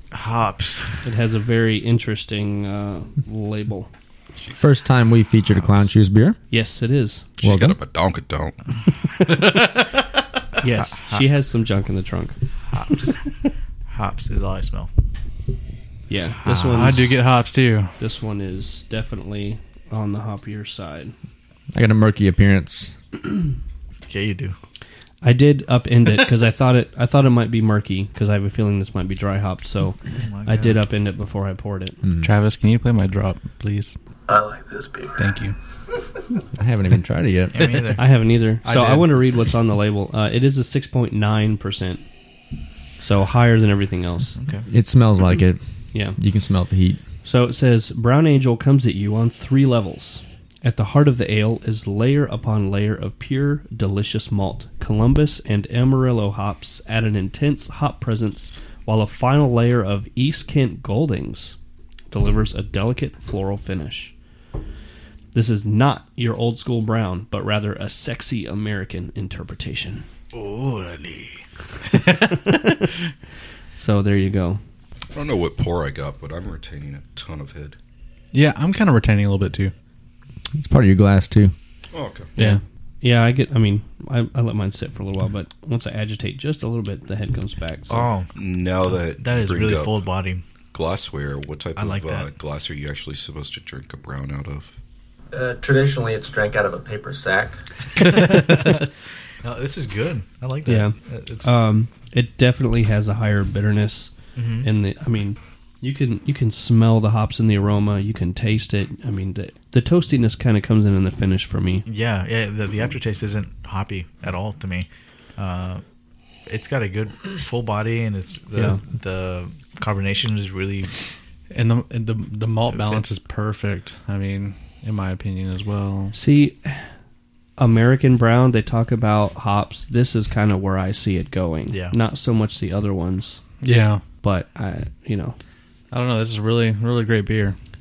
Hops. It has a very interesting uh, label. First time we featured a clown shoes beer. Yes, it is. She's Well got done. a badonka donk. Yes, she has some junk in the trunk. Hops. hops is all I smell. Yeah, this one. I do get hops too. This one is definitely on the hoppier side. I got a murky appearance. Yeah, you do. I did upend it because I thought it. I thought it might be murky because I have a feeling this might be dry hopped. So I did upend it before I poured Hmm. it. Travis, can you play my drop, please? I like this beer. Thank you. I haven't even tried it yet. Yeah, me either. I haven't either. I So I, did. want to read what's on the label. Uh, it is a six point nine percent, so higher than everything else. It smells like it. Yeah. You can smell the heat. So it says Brown Angel comes at you on three levels. At the heart of the ale is layer upon layer of pure, delicious malt, Columbus and Amarillo hops add an intense hop presence, while a final layer of East Kent Goldings delivers a delicate floral finish. This is not your old school brown, but rather a sexy American interpretation. Orally. So there you go. I don't know what pour I got, but I'm retaining a ton of head. Yeah, I'm kind of retaining a little bit too. It's part of your glass too. Oh, okay. Yeah. Yeah, I get. I mean, I, I let mine sit for a little while, but once I agitate just a little bit, the head comes back. So. Oh, Now that that you is bring really up full body. glassware, what type I of like uh, that. glass are you actually supposed to drink a brown out of? Uh, traditionally, it's drank out of a paper sack. No, this is good. I like that. Yeah. Uh, It's, Um, it definitely has a higher bitterness, and the I mean, you can you can smell the hops in the aroma. You can taste it. I mean, the, the toastiness kind of comes in in the finish for me. yeah, yeah. The, the aftertaste isn't hoppy at all to me. Uh, it's got a good full body, and it's the Yeah. the carbonation is really And the and the the malt balance is perfect. I mean, in my opinion as well. See, American Brown, they talk about hops. This is kind of where I see it going. Yeah. Not so much the other ones, Yeah. but I you know I don't know. This is really really great beer.